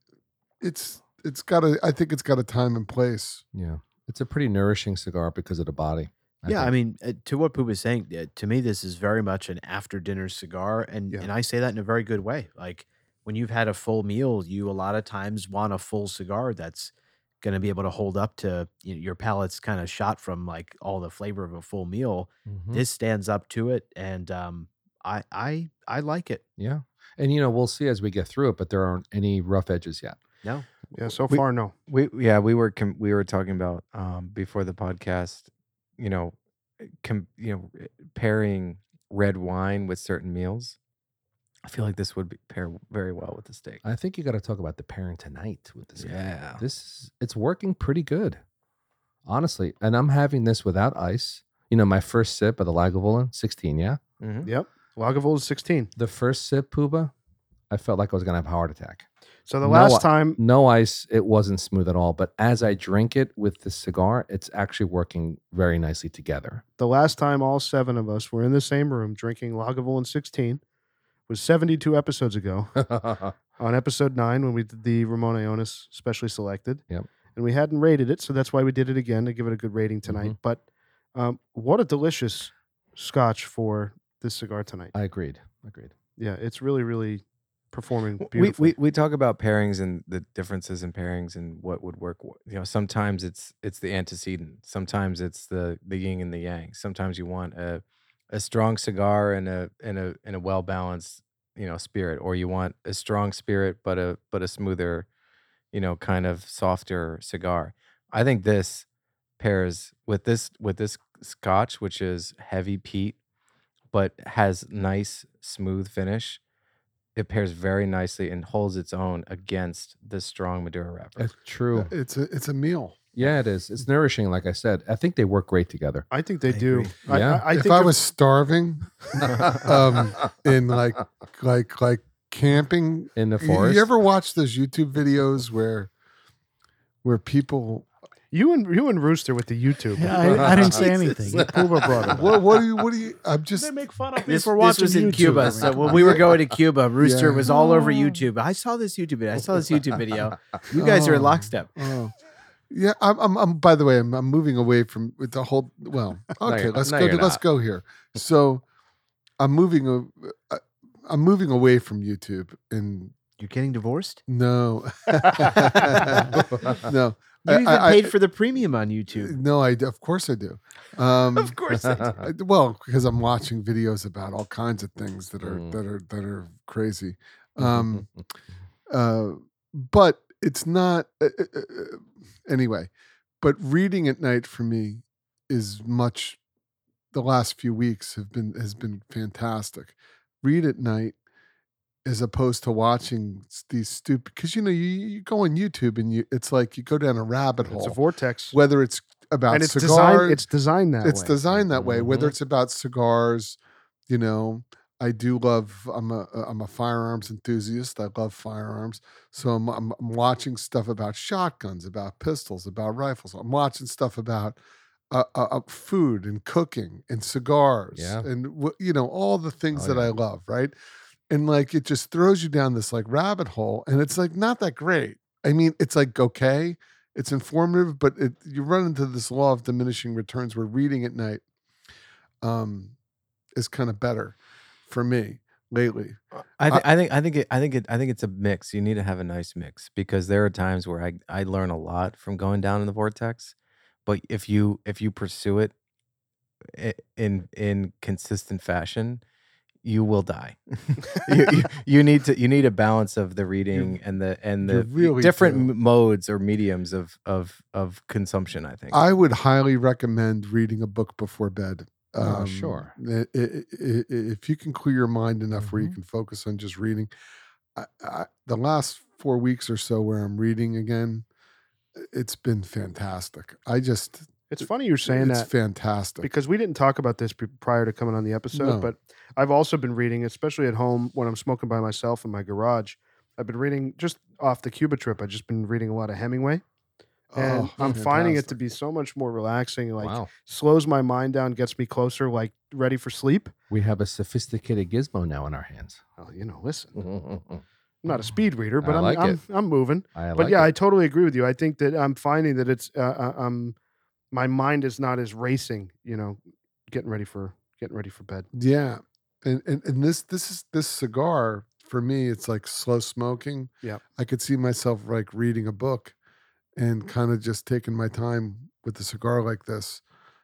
it's it's got a. I think it's got a time and place. Yeah, it's a pretty nourishing cigar because of the body. yeah, I think. mean, uh, to what Pooh was saying, uh, to me, this is very much an after dinner cigar, and Yeah. and I say that in a very good way. Like when you've had a full meal, you a lot of times want a full cigar that's going to be able to hold up to you know, your palate's kind of shot from like all the flavor of a full meal. Mhm. this stands up to it and um i i i like it Yeah. And you know, we'll see as we get through it, but there aren't any rough edges yet. no yeah, so We- far no. We yeah, we were com- we were talking about um, before the podcast. You know, com- you know r- pairing red wine with certain meals. I feel like this would be pair very well with the steak. I think you got to talk about the pairing tonight with this guy. Yeah. This is, it's working pretty good, honestly. And I'm having this without ice. You know, my first sip of the Lagavulin, 16, yeah? Mhm. Yep. Lagavulin is 16. The first sip, Pooba, I felt like I was going to have a heart attack. So the No, last I- time No ice, it wasn't smooth at all. But as I drink it with the cigar, it's actually working very nicely together. the last time all seven of us were in the same room drinking Lagavulin 16 was 72 episodes ago on episode nine when we did the Ramon Ionis specially selected. Yep. And we hadn't rated it, so that's why we did it again to give it a good rating tonight. Mm-hmm. But um, what a delicious scotch for this cigar tonight. I agreed. Agreed. Yeah, it's really, really performing W- beautifully. We, we we talk about pairings and the differences in pairings and what would work. wh- You know, sometimes it's it's the antecedent. Sometimes it's the the yin and the yang. Sometimes you want a a strong cigar and a and a and a well balanced you know spirit, or you want a strong spirit but a but a smoother, you know, kind of softer cigar. I think this pairs with this with this scotch, which is heavy peat, but has nice smooth finish it pairs very nicely and holds its own against this strong Maduro wrapper. It's true. Uh, It's a it's a meal. Yeah, it is. It's nourishing, like I said. I think they work great together. I think they I do. agree. I, Yeah. I, I if think I if- was starving Um, in like like like camping in the You- forest. You ever watch those YouTube videos where where people you and you and Rooster with the YouTube. Yeah, I, I didn't say anything. Pooba brought it. up. what what do you what do you I'm they just make fun of me This, for this watching was in YouTube. Cuba. So when we were going to Cuba, Rooster Yeah. was all over YouTube. I saw this YouTube video. I saw this YouTube video. You guys are in Oh. lockstep. oh. Yeah, I'm, I'm I'm by the way, I'm I'm moving away from with the whole well, No, okay, you're- let's no, go you're to, let's not. go here. So I'm moving a- I- I'm moving away from YouTube and You're getting divorced? no. no. You I- even I- I- paid for the premium on YouTube. No, I d- of course I do. Um Of course. I did. I- well because i'm watching videos about all kinds of things that are Mm. that are that are crazy Mm-hmm, um uh but it's not uh, uh, uh, anyway but reading at night for me is much the last few weeks have been has been fantastic read at night as opposed to watching s- these stupid because you know you, you go on youtube and you it's like you go down a rabbit It's hole a vortex, whether it's about and it's cigars designed. It's designed that it's way. Mm-hmm. designed that way. Whether Mhm. it's about cigars, you know, I do love. I'm a uh, I'm a firearms enthusiast. I love firearms, so I'm I'm, I'm watching stuff about shotguns, about pistols, about rifles. I'm watching stuff about. Uh, uh, uh, food and cooking and cigars Yeah. and wh- you know all the things Oh, that yeah. I love, right? And like it just throws you down this like rabbit hole, and it's like not that great. I mean, it's like okay, it's informative, but it, you run into this law of diminishing returns where reading at night um, is kind of better for me lately. I, th- I think I think it, I think it, I think it's a mix. You need to have a nice mix because there are times where I I learn a lot from going down in the vortex, but if you if you pursue it i- in in consistent fashion, you will die. you, you, you need to you need a balance of the reading and the and you the really different do. m modes or mediums of of of consumption. I think. I would highly recommend reading a book before bed. um, Oh, sure. i- i- i- if you can clear your mind enough where Mm-hmm. you can focus on just reading, I, I, the last four weeks or so where I'm reading again, it's been fantastic. I just It's funny you're saying it's that. fantastic. because we didn't talk about this p- prior to coming on the episode, No. but I've also been reading, especially at home when I'm smoking by myself in my garage. I've been reading just off the Cuba trip. I've just been reading a lot of Hemingway, and Oh, I'm finding it to fantastic. be so much more relaxing. Like wow. slows my mind down, gets me closer, like ready for sleep. We have a sophisticated gizmo now in our hands. Well, you know, listen, I I'm not a speed reader, but I I'm like I'm, it. I'm moving. like but yeah, I it. totally agree with you. I think that I'm finding that it's uh, uh, um my mind is not as racing. You know, getting ready for getting ready for bed. Yeah. And, and and this this is this cigar for me it's like slow smoking. Yep. I could see myself like reading a book and Mm-hmm. kind of just taking my time with a cigar like this.